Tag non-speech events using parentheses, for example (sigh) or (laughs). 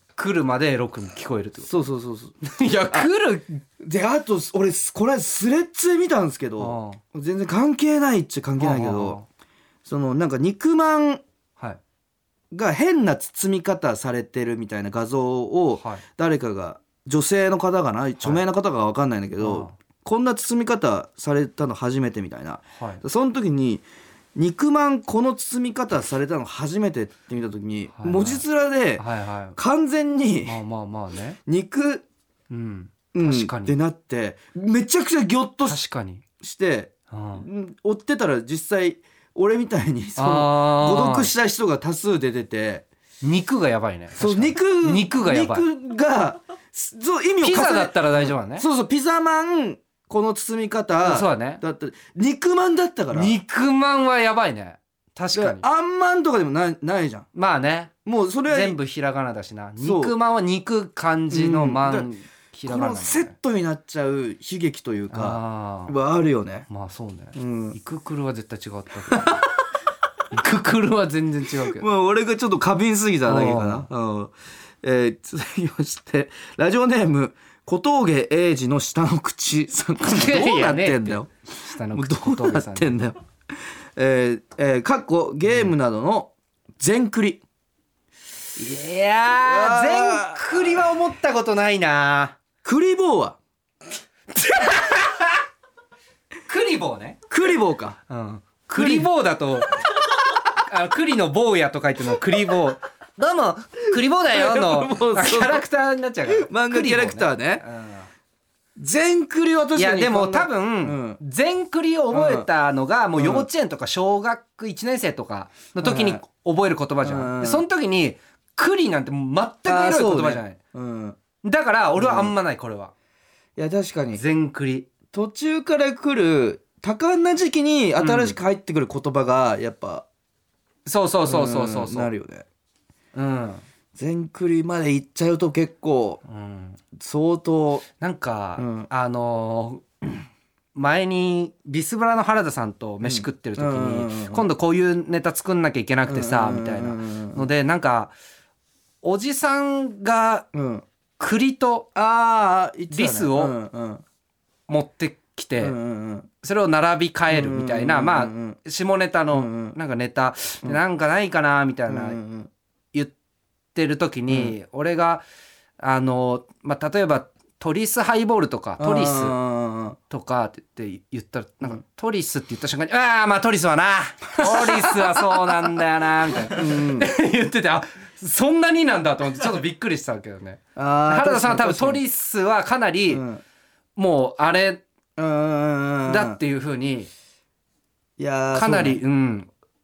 来るまでエロく聞こえるってこそうそうそうそうといや来るであと俺これスレッズで見たんですけど全然関係ないっちゃ関係ないけどそのなんか肉まんはいが変な包み方されてるみたいな画像をはい誰かが女性の方かな著名な方か分かんないんだけど、うんこんな包み方されたの初めてみたいなはいその時に「肉まんこの包み方されたの初めて」って見た時に、はいはい文字面ではいは完全いにまあまあまあね肉、うんうん、確かにってなってめちゃくちゃギョッとし確かにして、うんうん追ってたら実際俺みたいにそのあ誤読ーした人が多数出てて。肉がやばいねそう確肉かに肉がやばい肉がそう意味をピザだ重ったら大丈夫だねねそうそうピザマンこの包み方そうだねだった肉まんだったから肉まんはやばいね確かにあんまんとかでもないないじゃんまあねもうそれは全部ひらがなだしなそう肉まんは肉漢字のまうんんひらこがなのだねセットになっちゃう悲劇というかあーはあるよねまあそうねうんイククルは絶対違ったけど (laughs) イククルは全然違うけどまあ俺がちょっと過敏すぎただけかなうんえー続きましてラジオネーム小峠英二の下の口さんどやいうなやっねてんだよ下のもう口どうなっさんてんだよ。えーえー、かっこゲームなどの全クリ。いやー全クリは思ったことないなクリボーはクリボーねクリボーか。うんクリボーだ (laughs) とあのクリの坊やと書いてるのクリボーどうもクリボーだ (laughs) よのもうそうあキャラクターになっちゃうから漫画キャラクターね。ーね全クリはうん確いかやに。でも多うん分全クリを覚えたのがもう幼稚園とか小学1年生とかの時に覚える言葉じうゃんんでその時にクリなんて全くあーエロい言葉じゃなそういねうん。だから俺はあんまないこれは、いや確かに。全クリ途中から来る多感な時期に新しく入ってくる言葉がやっぱ、そうそうそうそうそうそんなうるよねうん、全クリまで行っちゃうと結構うん、相当なんか、うんあのー (clears throat) 前にビスブラの原田さんと飯食ってる時に、うんうんうんうん今度こういうネタ作んなきゃいけなくてさ、みたいなのでなんかおじさんがうん栗とああリスをうんうん持ってきて、うんうんそれを並び替えるみたいな、うんうんうんうんまあ下ネタうんうのんなんかネタ、うんなんかないかなみたいな、うん言ってる時に、俺があの、まあ、例えばトリスハイボールとかトリスあとかって言って言ったらなんか、うんトリスって言った瞬間に「ああまあトリスは (laughs) なトリスはそうなんだよな」みたいなーう (laughs) ん言っててあそんなになんだと思ってちょっとびっくりしたけどねあー原田さんは多分確かトにリスはかなり、うんもうあれうんうんうんだっていうふうにいやーかなり,、そうん